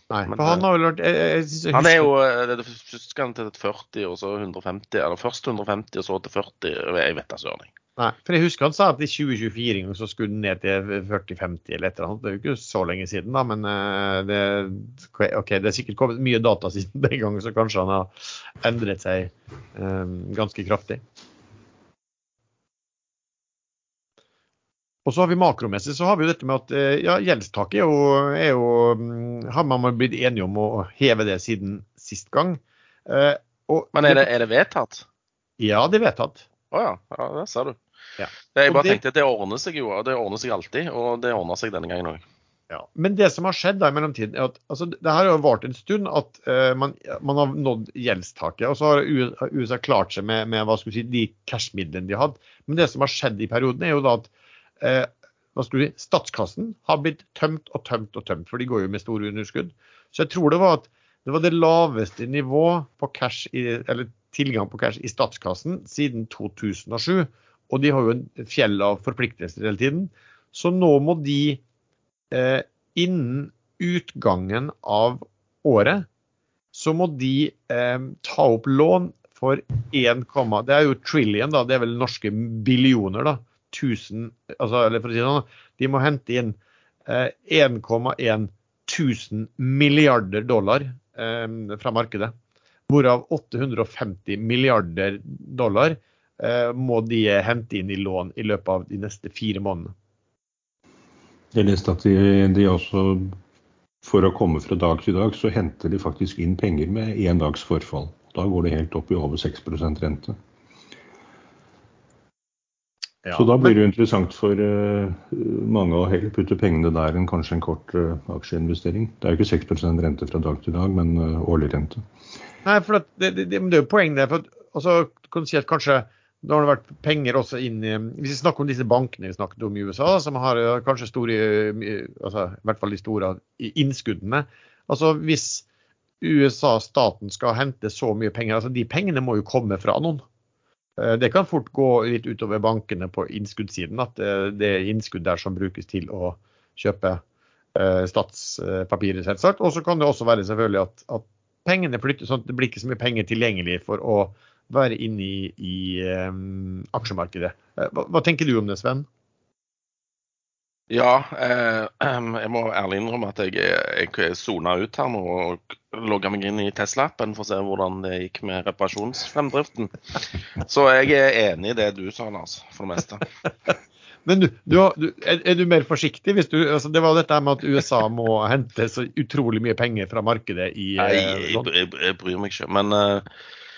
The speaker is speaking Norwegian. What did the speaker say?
Nei, Men, for han har vel vært jeg, jeg, jeg, jeg Han er jo eh, det er først skal han til 40, og så 150. Eller først 150, og så til 40. Jeg vet da søren. Nei, for jeg husker han sa at i 2024 så skulle den ned til 40-50 eller et eller annet. Det er jo ikke så lenge siden, da, men eh, det, okay, det er sikkert kommet mye data siden den gangen, så kanskje han har endret seg um, ganske kraftig. Og så har vi makromessig så har vi jo dette med at eh, ja, gjeldstaket er jo, er jo mm, Har man blitt enige om å heve det siden sist gang. Uh, og, Men er det, er det vedtatt? Ja, det er vedtatt. Å ja. ja, det ser du. Ja. Jeg bare det- tenkte at det ordner seg jo, og det ordner seg alltid. Og det ordner seg denne gangen òg. Ja. Men det som har skjedd da i mellomtiden, er at altså, det her har jo vart en stund at uh, man, man har nådd gjeldstaket. Og så har USA klart seg med, med hva skal vi si, de cashmidlene de hadde. Men det som har skjedd i perioden, er jo da at uh, hva skal vi si, statskassen har blitt tømt og tømt og tømt. For de går jo med store underskudd. Så jeg tror det var at det var det laveste nivå på cash i, eller tilgang på cash i statskassen siden 2007. Og de har jo en fjell av forpliktelser hele tiden. Så nå må de eh, innen utgangen av året så må de eh, ta opp lån for 1, det er jo trillion, da, det er vel norske billioner, da. 1000, altså, eller for å si sånn, de må hente inn eh, 1,1 1000 milliarder dollar eh, fra markedet. Hvorav 850 milliarder dollar eh, må de hente inn i lån i løpet av de neste fire månedene. Jeg leste at de, de også, for å komme fra dag til dag, så henter de faktisk inn penger med én dags forfall. Da går det helt opp i over 6 rente. Ja, Så da blir det jo interessant for uh, mange å heller putte pengene der enn kanskje en kort uh, aksjeinvestering. Det er jo ikke 6% rente fra dag til dag, men uh, årlig rente. Nei, for det, det, det, det er jo poenget der. For at, altså, kan si at kanskje da har det vært penger også inn i Hvis vi snakker om disse bankene vi snakket om i USA, som har eh, kanskje store eh, altså, I hvert fall de store innskuddene. Altså hvis USA, staten, skal hente så mye penger, altså de pengene må jo komme fra noen. Eh, Det kan fort gå litt utover bankene på innskuddssiden, at eh, det er innskudd der som brukes til å kjøpe eh, statspapirer, selvsagt. Og så kan det også være selvfølgelig at, at pengene flyttes, sånn at det blir ikke så mye penger tilgjengelig for å være inne i, i um, aksjemarkedet. Eh, Hva, hva tenker du om det, Sven? Ja, eh, jeg må ærlig innrømme at jeg, jeg sona ut her nå og logga meg inn i Tesla-appen for å se hvordan det gikk med reparasjonsfremdriften. Så jeg er enig i det du sa, Lars, for det meste. Men du, du, er, du mer forsiktig? hvis du, altså Det var dette med at USA må hente så utrolig mye penger fra markedet i Nei, eh, jeg, sånn. jeg, jeg bryr meg ikke. Men eh,